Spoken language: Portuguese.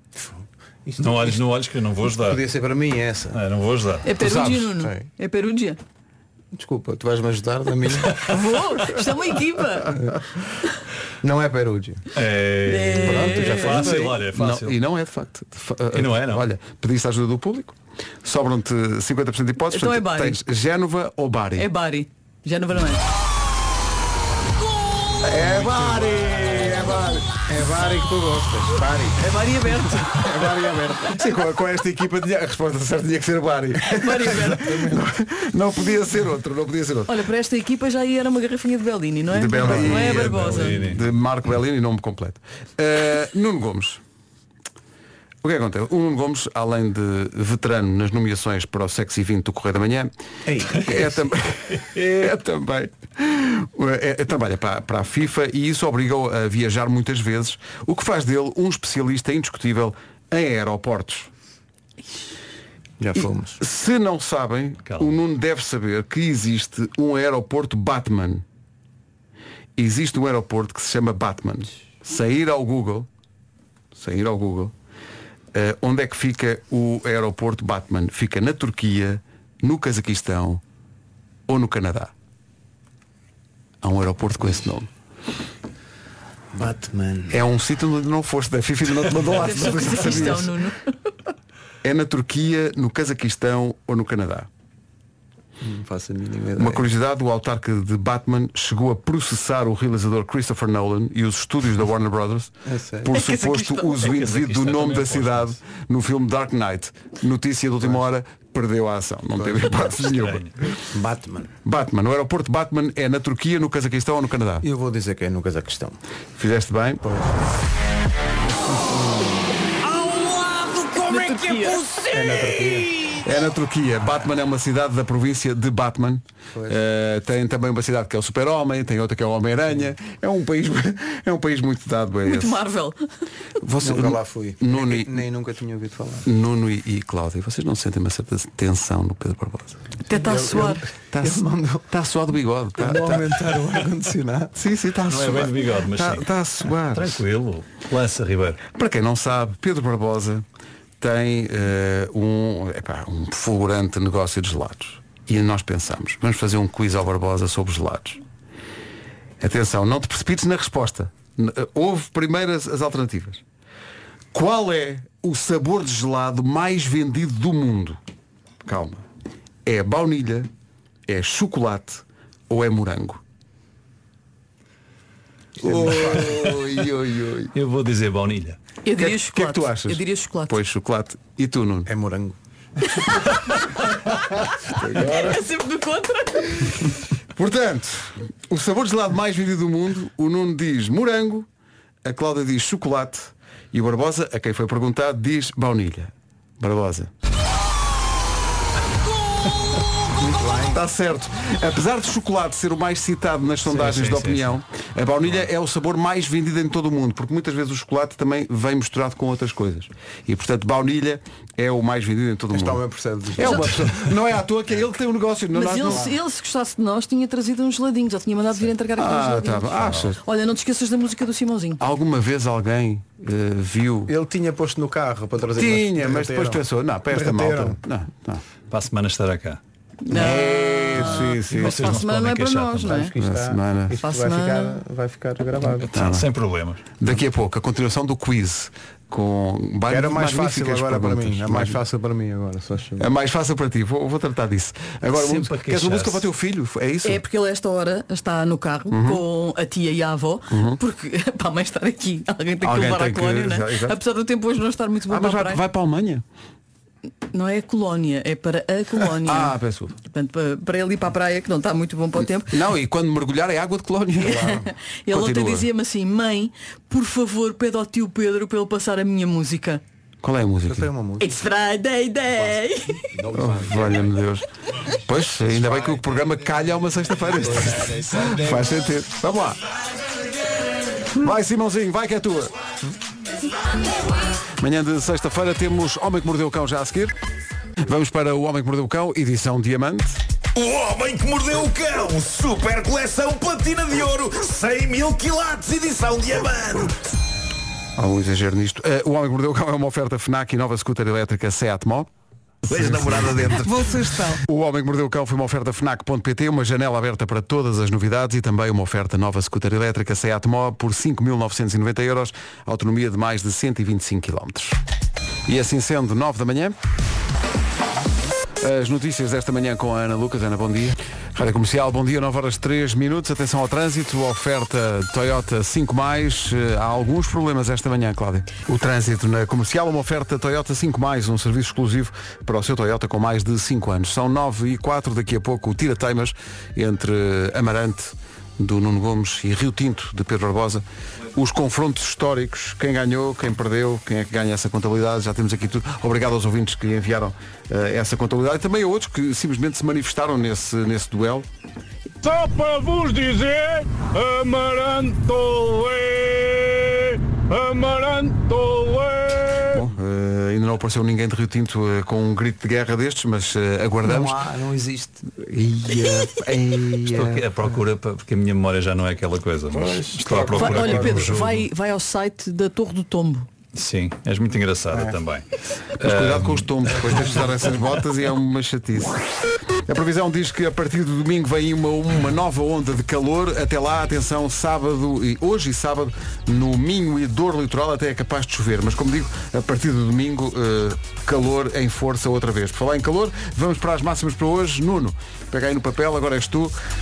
Isto- Não olhes, isto não olhes que eu não vou ajudar. Podia ser para mim essa. Ah, não vou ajudar. É sabes, Perugia, Nuno. sim. É Perugia. Desculpa, tu vais-me ajudar da minha. Vou, isto é uma equipa. Não é Perugia. É... Pronto, já é foi. fácil, olha, é fácil. Não, e não é de facto. De fa- E não é, não. Olha, pediste a ajuda do público, sobram-te 50% de hipóteses. Então é portanto, Bari. tens Génova ou Bari. É Bari. Já não é. É Bari! É Bari! É Bari que tu gostas. Bari. É Bari aberto. É Bari aberto. Sim, com, com esta equipa tinha- a resposta certa tinha que ser Bari. Bari aberto. Não, não podia ser outro, não podia ser outro. Olha, para esta equipa já ia era uma garrafinha de Bellini, não é? de Bellini, Não é a Barbosa. De Marco Bellini, nome completo. Uh, Nuno Gomes. O que é que acontece? O Nuno Gomes, além de veterano nas nomeações para o Sexy 20 do Correio da Manhã, é, tam- é também é, é- trabalha para, para a FIFA e isso obrigou a viajar muitas vezes, o que faz dele um especialista indiscutível em aeroportos. Já fomos. Se não sabem, o Nuno deve saber que existe um aeroporto Batman. Existe um aeroporto que se chama Batman. Sair ao Google, sair ao Google, eh, onde é que fica o aeroporto Batman? Fica na Turquia, no Cazaquistão ou no Canadá? Há um aeroporto com esse nome. Batman. É um sítio onde não foste, da FIFA ainda não te mandou lá. Deve ser o não sei se Cazaquistão, sabias. Nuno. É na Turquia, no Cazaquistão ou no Canadá? Não faço a mínima ideia. Uma curiosidade, o autarca de Batman chegou a processar o realizador Christopher Nolan e os estúdios da Warner Brothers É sério? por É que suposto Cazaquistão- uso é indevido do Cazaquistão nome da também cidade no filme Dark Knight. Notícia de última hora, perdeu a ação. Não teve hipótese nenhuma. Batman. Batman, o aeroporto Batman é na Turquia, no Cazaquistão ou no Canadá? Eu vou dizer que é no Cazaquistão. Fizeste bem? um Como é que é possível? É na Turquia. Batman é uma cidade da província de Batman. Eh, tem também uma cidade que é o Super-Homem, tem outra que é o Homem-Aranha. É um país é um país muito dado a Muito esse. Marvel. Você- nunca lá fui. Nuno nem, e- nem nunca tinha ouvido falar. Nuno e, e Cláudia, vocês não sentem uma certa tensão no Pedro Barbosa? Até está a suar. Está tá a suar do bigode. Está Vou aumentar o ar-condicionado. Sim, sim, está a Não é suar. bem de bigode, mas Tá- sim. tá a suar. Tranquilo. Lança, Ribeiro. Para quem não sabe, Pedro Barbosa tem eh, um, epá, um fulgurante negócio de gelados. E nós pensamos, vamos fazer um quiz ao Barbosa sobre gelados. Atenção, não te precipites na resposta. N- eh, Ouve primeiro as, as alternativas. Qual é o sabor de gelado mais vendido do mundo? Calma. É baunilha, é chocolate ou é morango? Oi, oi, oi. Eu vou dizer baunilha. Eu diria que, chocolate. que é que tu achas? Eu diria chocolate. Pois chocolate. E tu, Nuno? É morango. É sempre do contra. Portanto, o sabor de gelado mais vendido do mundo, o Nuno diz morango, a Cláudia diz chocolate e o Barbosa, a quem foi perguntado, diz baunilha. Barbosa. Está certo. Apesar de chocolate ser o mais citado nas sondagens sim, de sim, opinião, a baunilha é o sabor mais vendido em todo o mundo, porque muitas vezes o chocolate também vem misturado com outras coisas. E portanto, baunilha é o mais vendido em todo o mundo. Está bem percebe. É uma pessoa. Não é à toa que é ele que tem um negócio. Não, Mas nós ele, não- se- ele, se gostasse de nós, tinha trazido uns geladinhos. Ou tinha mandado vir entregar aqueles Ah, tá geladinhos. bem. Achas? Olha, não te esqueças da música do Simãozinho. Alguma vez alguém eh, viu. Ele tinha posto no carro para trazer Tinha, mas depois pensou, não, para esta malta. Não, não. Para a semana estará cá. Não. É, sim, sim. Mas para a não se semana não é podem para queixar nós, não também. é? Na semana. Isto Para a vai semana- ficar, vai ficar gravado. Tá, sem problemas. Daqui a pouco, a continuação do quiz. Com várias Era mais fácil magníficas agora para perguntas. mim. É mais fácil para mim agora, só chegou. É mais fácil para ti, vou, vou tratar disso. Agora, Sempre música- a queres queixar-se. uma música para o teu filho? É isso? Uhum. É porque ele a esta hora está no carro com a tia e a avó, porque para a mãe estar aqui, alguém tem que Alguém levar tem à que- colónia, não exa- é? exato. Apesar do tempo hoje não estar muito bom Ah, para mas a vai, praia. vai para a Alemanha? Não é a colónia, é para a colónia. Ah, peço. desculpa. Portanto, para, para ele ir para a praia, que não está muito bom para o tempo. Não, e quando mergulhar é água de colónia. Ele ontem Continua. dizia-me assim, mãe, por favor, pede ao tio Pedro para ele passar a minha música. Qual é a música? Eu tenho uma música. It's Friday Day! Oh, Valha-me Deus. Pois, ainda bem que o programa calha a uma sexta-feira. É Faz sentido. Vamos lá. Vai Simãozinho, vai que é tua. Manhã de sexta-feira temos Homem que Mordeu o Cão já a seguir. Vamos para o Homem que Mordeu o Cão, edição Diamante. O homem que mordeu o cão. Super coleção platina de ouro. 100 mil quilates. Edição diamante. Há um exagero nisto. Eh, o Homem que Mordeu o Cão é uma oferta FNAC e nova scooter elétrica Seat Mó. Ex-namorada dentro. Boa sugestão. O Homem que Mordeu o Cão foi uma oferta FNAC.pt, uma janela aberta para todas as novidades e também uma oferta nova scooter elétrica Seat Mó por 5.990 euros, autonomia de mais de 125 km. E assim sendo, 9 da manhã. As notícias desta manhã com a Ana Lucas. Ana, bom dia. Rádio Comercial, bom dia, 9 horas 3 minutos. Atenção ao trânsito, oferta Toyota 5 mais. Eh, Há alguns problemas esta manhã, Cláudia. O trânsito na comercial, uma oferta Toyota 5 mais, um serviço exclusivo para o seu Toyota com mais de 5 anos. São 9 e 4, daqui a pouco o tira-teimas entre Amarante do Nuno Gomes e Rio Tinto de Pedro Barbosa. Os confrontos históricos, quem ganhou, quem perdeu, quem é que ganha essa contabilidade, já temos aqui tudo. Obrigado aos ouvintes que enviaram eh, essa contabilidade e também a outros que simplesmente se manifestaram nesse, nesse duelo. Só para vos dizer, Amaranto é, Amaranto é. Bom, eh, ainda não apareceu ninguém de Rio Tinto eh, com um grito de guerra destes, mas eh, aguardamos. Não há, não existe. Estou aqui à procura pa- porque a minha memória já não é aquela coisa. Mas estou à procura. Vai- olha, agora do Pedro, jogo. vai, vai ao site da Torre do Tombo. Sim, és muito engraçada É. também. Mas cuidado Ah, com os tombos, depois tens de usar essas botas e é uma chatice. A previsão diz que a partir do domingo vem uma, uma nova onda de calor. Até lá, atenção, sábado e hoje e sábado, no Minho e Dor Litoral até é capaz de chover. Mas como digo, a partir do domingo, eh, calor em força outra vez. Por falar em calor, vamos para as máximas para hoje. Nuno, pega aí no papel, agora és tu.